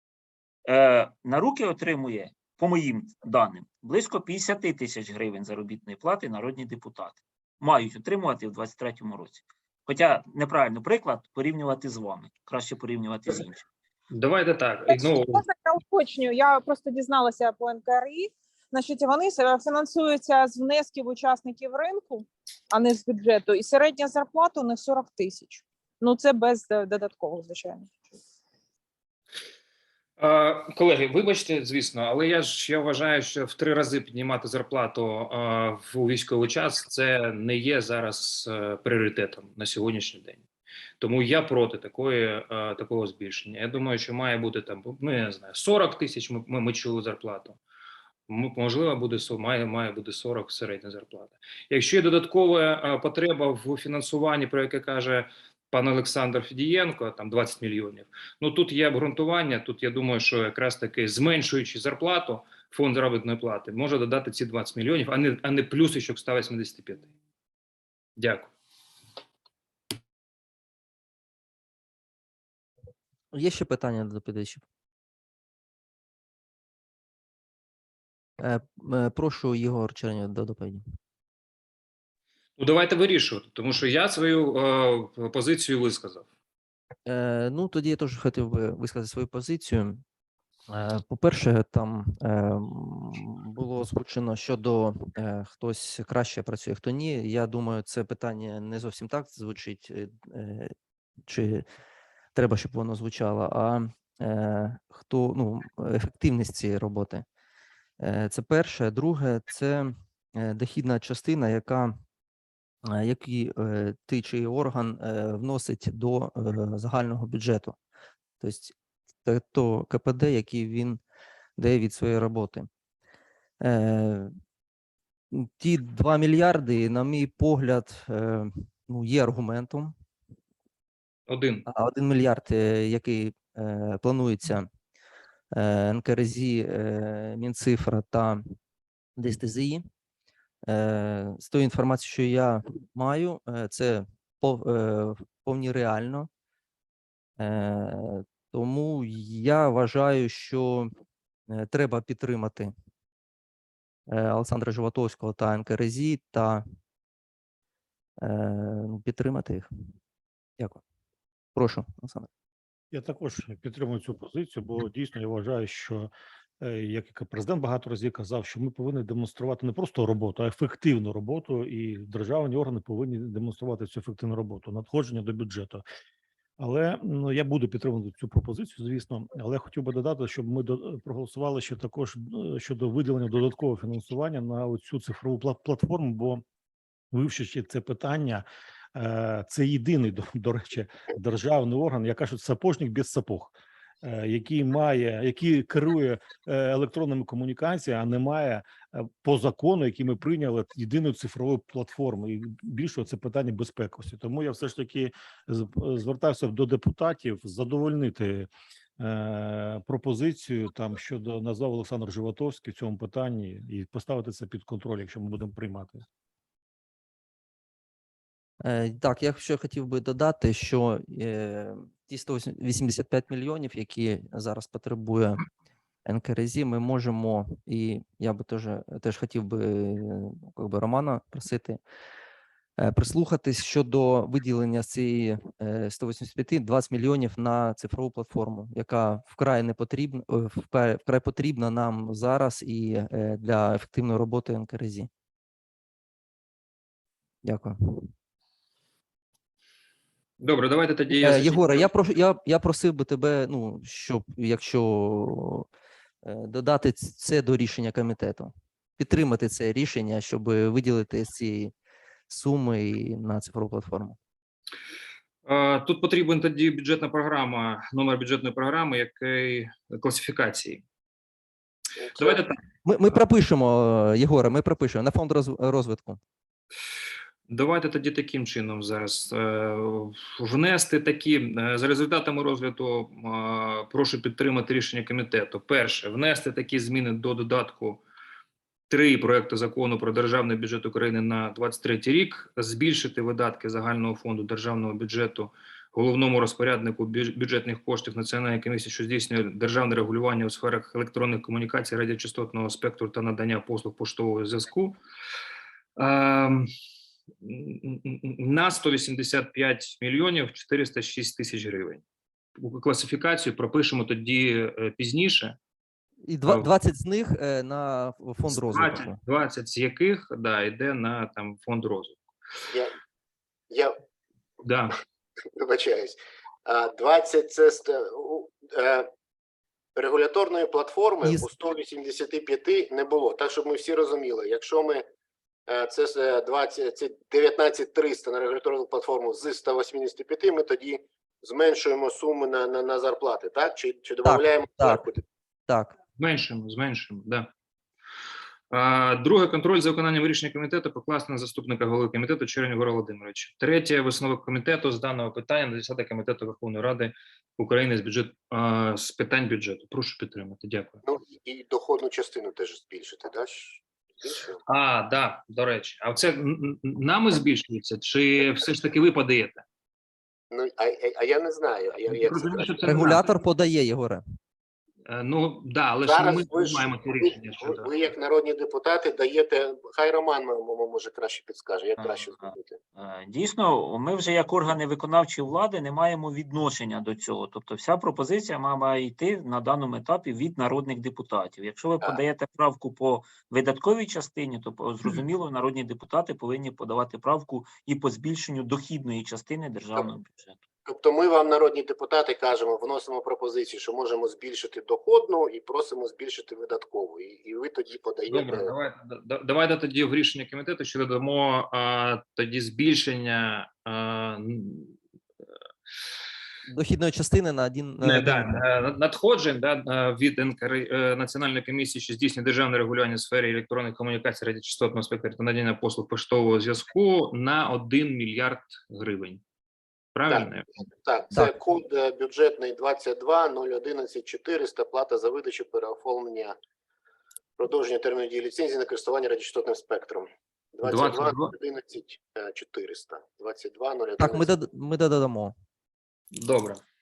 Е, на руки отримує, по моїм даним, близько 50 тисяч гривень заробітної плати народні депутати. Мають отримувати в 2023 році. Хоча неправильно приклад порівнювати з вами, краще порівнювати з іншими. Давайте так. Якщо Ну, я уточню. Я просто дізналася по НКРІ. Значить, вони фінансуються з внесків учасників ринку, а не з бюджету. І середня зарплата у них 40 тисяч. Ну це без е, додаткових, звичайно. Е, Колеги, вибачте, звісно, але я ж я вважаю, що в три рази піднімати зарплату е, в військовий час це не є зараз е, пріоритетом на сьогоднішній день. Тому я проти такої такого збільшення. Я думаю, що має бути там, ну я не знаю, 40 тисяч. Ми, ми, ми чули зарплату. Можливо, буде має, має бути 40 середня зарплата. Якщо є додаткова потреба в фінансуванні, про яке каже пан Олександр Федієнко, там 20 мільйонів. Ну тут є обґрунтування. Тут я думаю, що якраз таки зменшуючи зарплату, фонд заробітної плати може додати ці 20 мільйонів, а не а не плюсичок 185. Дякую. Є ще питання до доповідачів? Е, е, Прошу Єгор Чернєв до доповіді. Ну давайте вирішувати, тому що я свою е, позицію висказав. Е, ну, тоді я теж хотів би висказати свою позицію. Е, по-перше, там е, було озвучено щодо е, хтось краще працює, хто ні. Я думаю, це питання не зовсім так звучить, е, е, чи треба, щоб воно звучало, а е, хто ну, ефективність цієї роботи. Е, Це перше. Друге, це е, дохідна частина, яка е, який е, той чи орган е, вносить до загального бюджету. Тобто то КПД, який він дає від своєї роботи. Ті 2 мільярди, на мій погляд, ну, є аргументом. Один. А 1 мільярд, який планується НКРЗі, е, Мінцифра та ДСТЗІ, з тою інформацією, що я маю, е, це е, реально. Е, Тому я вважаю, що е, треба підтримати е, Олександра Животовського та НКРЗі та е, ну, підтримати їх. Дякую. Прошу, Олександр. Я також підтримую цю позицію, бо дійсно я вважаю, що е, як і президент багато разів казав, що ми повинні демонструвати не просто роботу, а ефективну роботу, і державні органи повинні демонструвати цю ефективну роботу, надходження до бюджету. Але ну я буду підтримувати цю пропозицію, звісно. Але хотів би додати, щоб ми до- проголосували ще також е, щодо виділення додаткового фінансування на цю цифрову платформу, бо вивчивши це питання, е, це єдиний до, до речі державний орган, як кажуть, сапожник без сапог, е, який має, який керує е, електронними комунікаціями, а не має е, по закону, який ми прийняли єдиної цифрової платформи. І більше це питання безпековості. Тому я все ж таки звертався до депутатів задовольнити. е, Пропозицію там щодо назвав Олександр Животовський в цьому питанні і поставити це під контроль, якщо ми будемо приймати. Е, Так, я ще хотів би додати, що е, ті 185 мільйонів, які зараз потребує НКРЗ, ми можемо, і я би теж, теж хотів би е, как би Романа просити е, прислухатись щодо виділення цієї е, 185 20 мільйонів на цифрову платформу, яка вкрай не потрібна, е, вкрай, вкрай потрібна нам зараз і е, для ефективної роботи НКРЗ. Дякую. Добре, давайте тоді я Е. Єгоре, я прошу, я, я просив би тебе, ну, щоб якщо е, додати це до рішення комітету, підтримати це рішення, щоб виділити з цієї суми на цифрову платформу. Е, Тут потрібен тоді бюджетна програма, номер бюджетної програми, який класифікації. Давайте так. Ми, ми пропишемо, е, Єгоре, ми пропишемо на фонд розвитку. Давайте тоді таким чином зараз е, внести такі е, за результатами розгляду. е, Прошу підтримати рішення комітету. Перше, внести такі зміни до додатку 3 проекту закону про державний бюджет України на 23 рік, збільшити видатки загального фонду державного бюджету головному розпоряднику бюджетних коштів Національної комісії, що здійснює державне регулювання у сферах електронних комунікацій, радіочастотного спектру та надання послуг поштового зв'язку. Ем, на 185 мільйонів 406 тисяч гривень. Класифікацію пропишемо тоді е, пізніше. І два- 20 з них е, на фонд 20, розвитку. 20 з яких да, йде на там фонд розвитку. Я, я Да. вибачаюсь. 20 це е, регуляторної платформи Із- у 185 не було. Так, щоб ми всі розуміли, якщо ми е, це з, е, 20, це 19300 на регуляторну платформу з 185, ми тоді зменшуємо суми на, на, на зарплати, так? Чи, чи додаємо так. зверху? Так. Зменшуємо, зменшуємо, да. Друге, контроль за виконанням рішення комітету покласти на заступника голови комітету Чернігора Володимировича. Третє, висновок комітету з даного питання на 10 комітету Верховної Ради України з бюджет з питань бюджету. Прошу підтримати. Дякую. Ну, і доходну частину теж збільшити, так? А, да, до речі. А це нами збільшується, чи все ж таки ви подаєте? Ну, а, а, а я не знаю. А я, як це Регулятор подає, Єгоре. Е, Ну да, але ж Зараз ми ви, ж, маємо це ви, рішення ви, щодо. ви, як народні депутати, даєте. Хай Роман м- м- може краще підскаже, як Ага. краще зробити. Е, Дійсно, ми вже як органи виконавчої влади не маємо відношення до цього. Тобто, вся пропозиція має- має йти на даному етапі від народних депутатів. Якщо ви Так. подаєте правку по видатковій частині, то зрозуміло, народні депутати повинні подавати правку і по збільшенню дохідної частини державного бюджету. Тобто, ми вам, народні депутати, кажемо, вносимо пропозицію, що можемо збільшити доходну і просимо збільшити видаткову. І, і ви тоді подаєте. Добре, давайте да- давайте тоді в рішення комітету, що додамо а, тоді збільшення а, Дохідної частини на один на не, один да, е, надходжень да, е, від НКР е, Національної комісії, що здійснює державне регулювання у сфері електронних комунікацій, радіочастотного спектру та надання послуг поштового зв'язку на 1 мільярд гривень. Правильно? Так, це Так. код е, бюджетний 22 011 400, плата за видачу переоформлення продовження терміну дії ліцензії на користування радіочастотним спектром. 22 22. 011 е, 400. 22 011 Так, ми, дод- ми додамо. Добре.